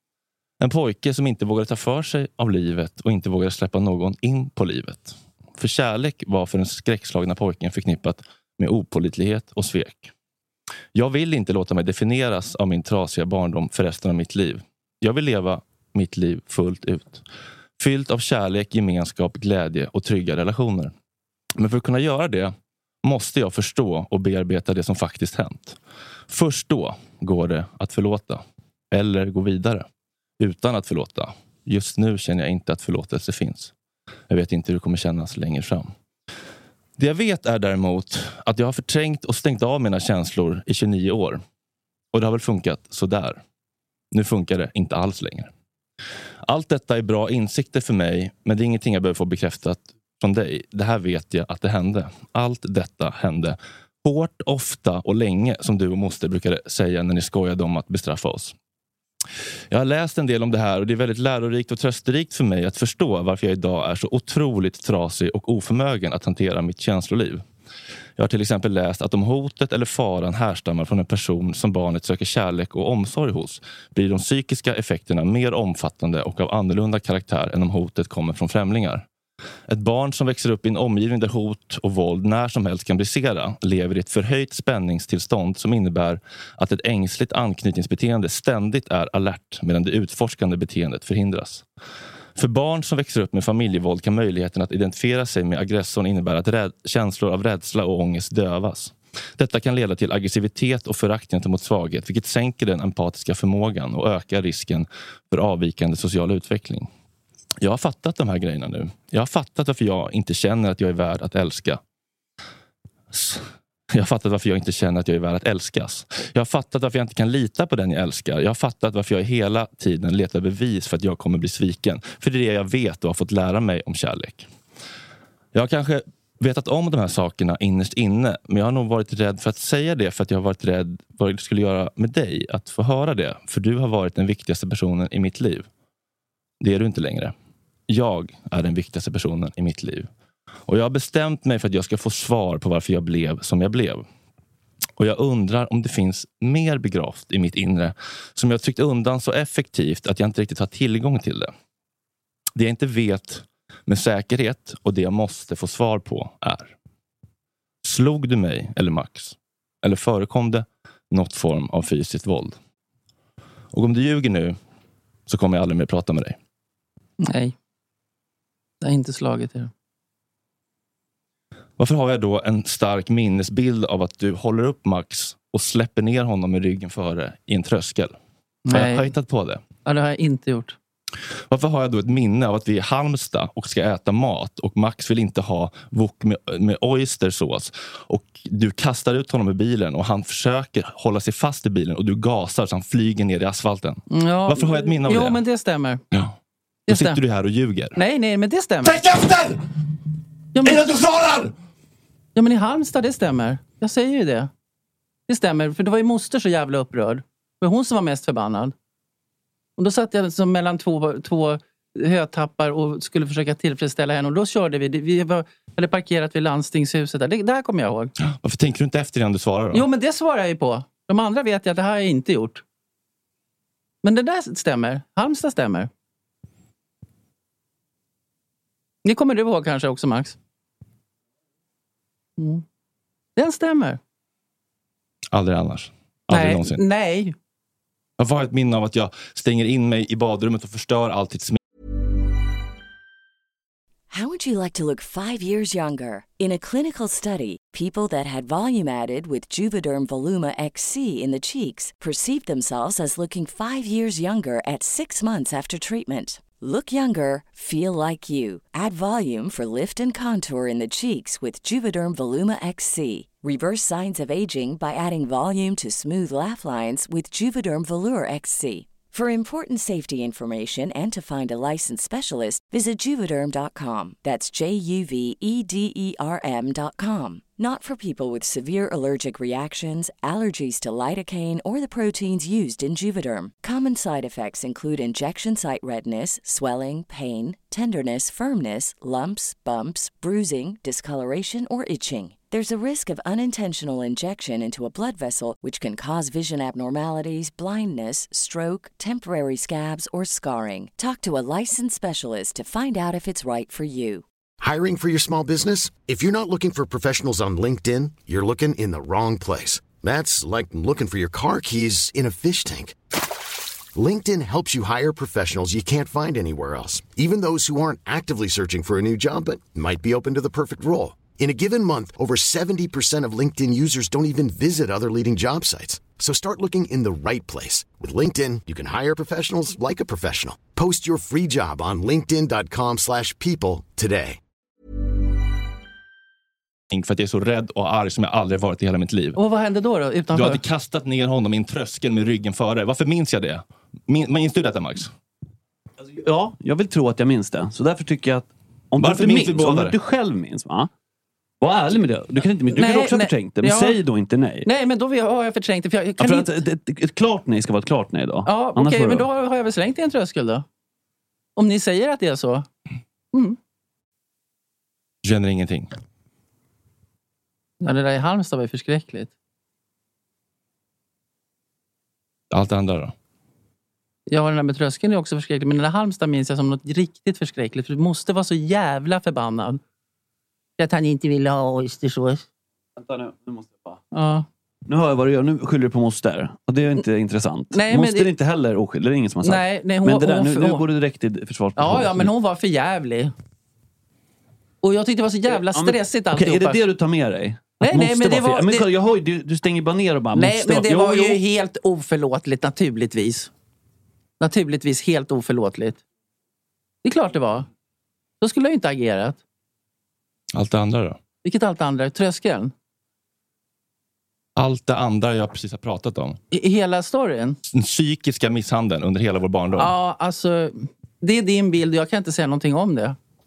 En pojke som inte vågade ta för sig av livet och inte vågade släppa någon in på livet. För kärlek var för den skräckslagna pojken förknippat med opolitlighet och svek. Jag vill inte låta mig definieras av min trasiga barndom för resten av mitt liv. Jag vill leva mitt liv fullt ut. Fyllt av kärlek, gemenskap, glädje och trygga relationer. Men för att kunna göra det måste jag förstå och bearbeta det som faktiskt hänt. Först då går det att förlåta. Eller gå vidare. Utan att förlåta. Just nu känner jag inte att förlåtelse finns. Jag vet inte hur det kommer kännas längre fram. Det jag vet är däremot att jag har förträngt och stängt av mina känslor i 29 år. Och det har väl funkat sådär. Nu funkar det inte alls längre. Allt detta är bra insikter för mig, men det är ingenting jag behöver få bekräftat från dig. Det här vet jag att det hände. Allt detta hände. Hårt, ofta och länge, som du och moster brukade säga när ni skojade om att bestraffa oss. Jag har läst en del om det här och det är väldigt lärorikt och trösterikt för mig att förstå varför jag idag är så otroligt trasig och oförmögen att hantera mitt känsloliv. Jag har till exempel läst att om hotet eller faran härstammar från en person som barnet söker kärlek och omsorg hos blir de psykiska effekterna mer omfattande och av annorlunda karaktär än om hotet kommer från främlingar. Ett barn som växer upp i en omgivning där hot och våld när som helst kan brisera lever i ett förhöjt spänningstillstånd som innebär att ett ängsligt anknytningsbeteende ständigt är alert medan det utforskande beteendet förhindras. För barn som växer upp med familjevåld kan möjligheten att identifiera sig med aggressorn innebära att räd- känslor av rädsla och ångest dövas. Detta kan leda till aggressivitet och förakt gentemot svaghet vilket sänker den empatiska förmågan och ökar risken för avvikande social utveckling. Jag har fattat de här grejerna nu. Jag har fattat varför jag inte känner att jag är värd att älska. Jag har fattat varför jag inte känner att jag är värd att älskas. Jag har fattat varför jag inte kan lita på den jag älskar. Jag har fattat varför jag hela tiden letar bevis för att jag kommer bli sviken. För det är det jag vet och har fått lära mig om kärlek. Jag har kanske vetat om de här sakerna innerst inne, men jag har nog varit rädd för att säga det för att jag har varit rädd vad det skulle göra med dig att få höra det. För du har varit den viktigaste personen i mitt liv. Det är du inte längre. Jag är den viktigaste personen i mitt liv. Och jag har bestämt mig för att jag ska få svar på varför jag blev som jag blev. Och jag undrar om det finns mer begravt i mitt inre som jag tryckt undan så effektivt att jag inte riktigt har tillgång till det. Det jag inte vet med säkerhet och det jag måste få svar på är. Slog du mig eller Max? Eller förekom det något form av fysiskt våld? Och om du ljuger nu så kommer jag aldrig mer prata med dig. Nej. Det har inte slagit er. Varför har jag då en stark minnesbild av att du håller upp Max och släpper ner honom med ryggen före i en tröskel? Jag, har jag Nej. hittat på det? Ja, det har jag inte gjort. Varför har jag då ett minne av att vi är i Halmstad och ska äta mat och Max vill inte ha wok med, med oystersås och du kastar ut honom ur bilen och han försöker hålla sig fast i bilen och du gasar så han flyger ner i asfalten. Ja, Varför har jag ett minne av jo, det? men det stämmer. Ja. Då sitter du här och ljuger. Nej, nej, men det stämmer. Tänk efter! Ja, men, Innan du svarar! ja, men i Halmstad, det stämmer. Jag säger ju det. Det stämmer, för det var ju moster så jävla upprörd. Var hon som var mest förbannad. Och då satt jag som mellan två, två hötappar och skulle försöka tillfredsställa henne. Och då körde vi. Vi var, hade parkerat vid landstingshuset. Där. Det där kommer jag ihåg. Varför tänker du inte efter innan du svarar? Då? Jo, men det svarar jag ju på. De andra vet jag att det här har jag inte gjort. Men det där stämmer. Halmstad stämmer. Det kommer du ihåg kanske också, Max? Mm. Den stämmer. Aldrig annars. Aldrig nej, någonsin. nej. Jag har ett minne av att jag stänger in mig i badrummet och förstör allt ditt smink. How would you like to look five years younger? In a clinical study, people that had volume added with Juvederm Voluma XC in the cheeks perceived themselves as looking five years younger at six months after treatment. Look younger, feel like you. Add volume for lift and contour in the cheeks with Juvederm Voluma XC. Reverse signs of aging by adding volume to smooth laugh lines with Juvederm Volure XC. For important safety information and to find a licensed specialist, visit juvederm.com. That's J U V E D E R M.com. Not for people with severe allergic reactions, allergies to lidocaine, or the proteins used in Juvederm. Common side effects include injection site redness, swelling, pain, tenderness, firmness, lumps, bumps, bruising, discoloration, or itching. There's a risk of unintentional injection into a blood vessel, which can cause vision abnormalities, blindness, stroke, temporary scabs, or scarring. Talk to a licensed specialist to find out if it's right for you. Hiring for your small business? If you're not looking for professionals on LinkedIn, you're looking in the wrong place. That's like looking for your car keys in a fish tank. LinkedIn helps you hire professionals you can't find anywhere else, even those who aren't actively searching for a new job but might be open to the perfect role. In a given month, over 70% of LinkedIn users don't even visit other leading job sites. So start looking in the right place. With LinkedIn, you can hire professionals like a professional. Post your free job on linkedin.com/people slash people today. för att jag är så rädd och arg som jag aldrig varit i hela mitt liv. Och vad hände då? då Du utanför? hade kastat ner honom i en tröskel med ryggen före. Varför minns jag det? Min, minns du detta Max? Ja, jag vill tro att jag minns det. Så därför tycker jag att om Varför du minns vi minns, om du själv minns, va? Var ärlig med det. Du kan, inte, du Nej, kan också ha nej, förträngt det, men ja. säg då inte nej. Nej, men då har jag förträngt det. För jag Ja, kan för inte... att ett, ett, ett klart nej ska vara ett klart nej då. Ja, okej, får men då har jag väl slängt i en tröskel då. Om ni säger att det är så. Du känner ingenting? Ja, det där i Halmstad var ju förskräckligt. Allt det andra då? Ja, den där med tröskeln är också förskräckligt. Men den där Halmstad minns jag som något riktigt förskräckligt. För du måste vara så jävla förbannad. Att han inte ville ha oystersås. Vänta nu, nu måste jag bara... Ja. Nu hör jag vad du gör. Nu skyller du på moster. Och det är inte intressant. Nej, men moster det- är inte heller oskyldig. Det är ingen som har sagt. Nej, nej, hon, men det där, hon, nu, nu hon, går du direkt till försvarsposition. Ja, ja, men hon var för jävlig. Och jag tyckte det var så jävla Ja, men- stressigt Okej, är alltihopa. det det du tar med dig? Nej, nej, men det var- fel? Men det- kolla, jag har ju, du, du stänger bara ner och bara Nej, men det Jo, var ju jo. helt oförlåtligt naturligtvis. Naturligtvis helt oförlåtligt. Det är klart det var. Då skulle jag ju inte agerat. Allt det andra då? Vilket allt andra? Tröskeln? Allt det andra jag precis har pratat om. I, i hela storyn? Den psykiska misshandeln under hela vår barndom. Ja, alltså. Det är din bild. Jag kan inte säga någonting om det.